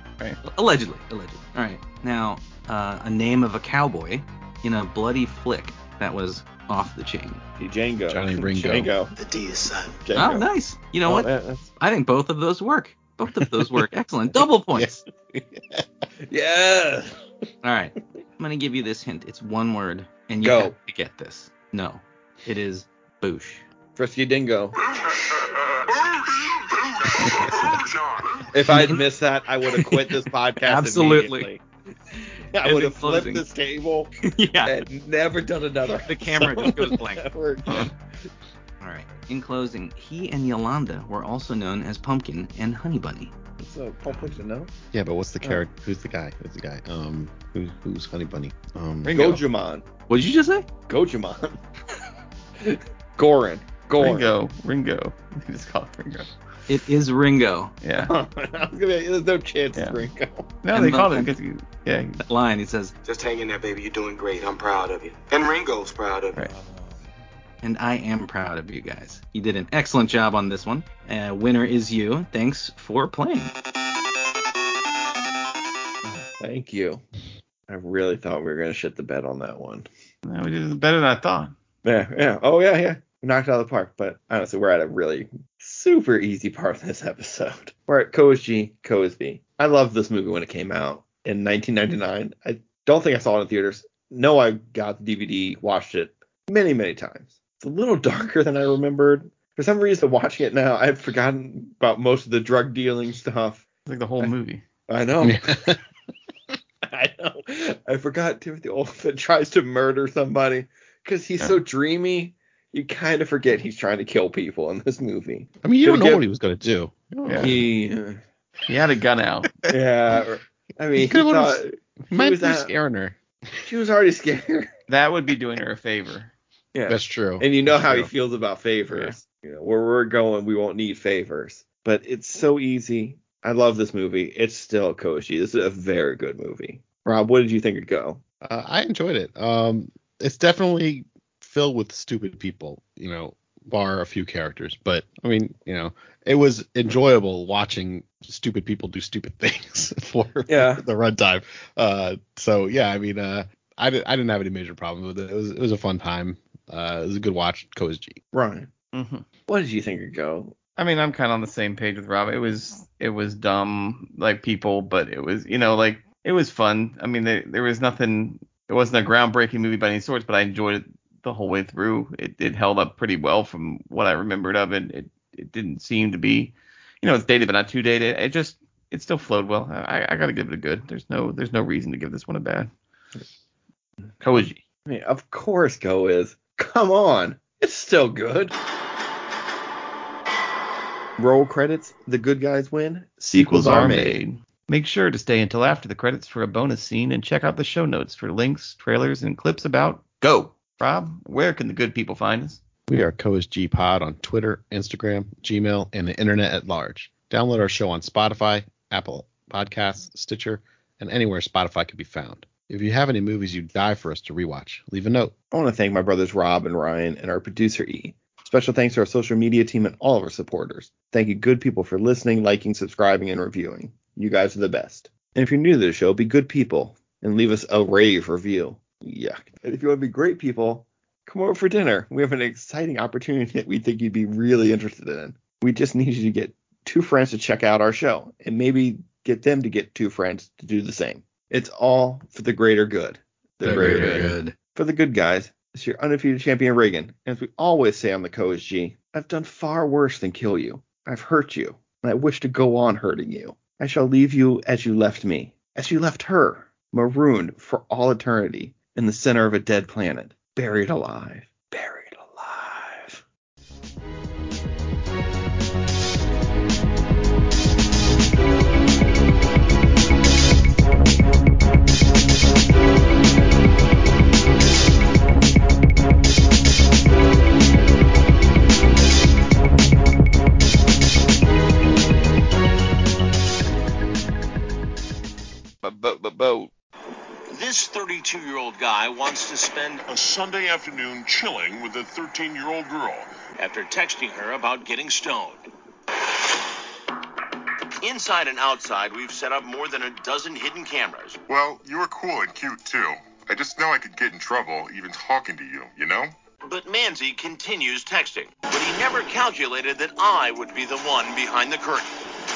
Allegedly, allegedly. All right, now uh, a name of a cowboy in a bloody flick that was off the chain. He Django. Johnny Ringo. Django. The D is silent. Django. Oh, nice. You know Oh, what? that- that's- I think both of those work. Both of those work. Excellent. Double points. yeah. All right. I'm going to give you this hint. It's one word, and you Go. have to get this. No, it is boosh. Frisky Dingo. If I had missed that, I would have quit this podcast. Mm-hmm. Absolutely. immediately. I As would in have flipped closing. this table yeah. and never done another. The camera just goes episode blank. ever again. All right. In closing, he and Yolanda were also known as Pumpkin and Honey Bunny. So, Pulp Fiction, no? Yeah, but what's the Oh. character? Who's the guy? Who's the guy? Um, who, who's Honey Bunny? Um, Ringo. Gojamon. What did you just say? Gojamon. Gorin. Gorin. Ringo. Ringo. You just call it Ringo. It is Ringo. Yeah. I was gonna be like, There's no chance it's Yeah. Ringo. No, And they called it Monkey. because you. Yeah. That line, it says, Just hang in there, baby. You're doing great. I'm proud of you. And Ringo's proud of you. Right. and I am proud of you guys. You did an excellent job on this one. Uh, winner is you. Thanks for playing. Thank you. I really thought we were gonna shit the bed on that one. No, we did better than I thought. Yeah, yeah. Oh yeah, yeah. We knocked it out of the park, but honestly, we're at a really super easy part of this episode. We're at Koji Cosby. I loved this movie when it came out in 1999. I don't think I saw it in theaters. No, I got the DVD, watched it many, many times. It's a little darker than I remembered. For some reason, watching it now, I've forgotten about most of the drug dealing stuff. It's like the whole movie. I know. I know. I forgot Timothy Olyphant tries to murder somebody because he's so dreamy. You kind of forget he's trying to kill people in this movie. I mean, you Gonna don't know give- what he was gonna do. You don't know. Yeah. He, He had a gun out. yeah. or- I mean, He he could've would've- thought He might was be at- scaring her. she was already scared. That would be doing her a favor. Yeah. That's true. and you know That's how he true. feels about favors. You know where we're going, we won't need favors. But it's so easy. I love this movie. It's still Koji. This is a very good movie. Rob, what did you think of Go? Uh, I enjoyed it. Um, it's definitely filled with stupid people, you know, bar a few characters. But I mean, you know, it was enjoyable watching stupid people do stupid things for Yeah. the runtime. Uh, so yeah, I mean, uh, I, did, I didn't have any major problems with it. It was it was a fun time. Uh, it was a good watch. Koji. Right. Mm-hmm. What did you think of Go? I mean, I'm kind of on the same page with Rob. It was it was dumb, like people, but it was you know like it was fun. I mean, they, there was nothing. It wasn't a groundbreaking movie by any sorts, but I enjoyed it the whole way through. It it held up pretty well from what I remembered of it. It it didn't seem to be, you know, it's dated but not too dated. It just it still flowed well. I, I gotta give it a good. There's no there's no reason to give this one a bad. Koji. I mean, of course Go is. Come on. It's still good. Roll credits, the good guys win. Sequels, Sequels are made. made. Make sure to stay until after the credits for a bonus scene and check out the show notes for links, trailers, and clips about Go. Rob, where can the good people find us? We are Co's G Pod on Twitter, Instagram, Gmail, and the internet at large. Download our show on Spotify, Apple Podcasts, Stitcher, and anywhere Spotify can be found. If you have any movies you'd die for us to rewatch, leave a note. I want to thank my brothers Rob and Ryan and our producer E. Special thanks to our social media team and all of our supporters. Thank you, good people, for listening, liking, subscribing, and reviewing. You guys are the best. And if you're new to the show, be good people and leave us a rave review. Yuck. And if you want to be great people, come over for dinner. We have an exciting opportunity that we think you'd be really interested in. We just need you to get two friends to check out our show and maybe get them to get two friends to do the same. It's all for the greater good. The, the greater, greater good. good. For the good guys, it's your undefeated champion Reagan. And as we always say on the Co G, I've done far worse than kill you. I've hurt you, and I wish to go on hurting you. I shall leave you as you left me, as you left her, marooned for all eternity in the center of a dead planet, buried alive. Buried alive. But, but, but, this 32 year old guy wants to spend a Sunday afternoon chilling with a 13 year old girl after texting her about getting stoned. Inside and outside, we've set up more than a dozen hidden cameras. Well, you're cool and cute too. I just know I could get in trouble even talking to you, you know? But Manzi continues texting, but he never calculated that I would be the one behind the curtain.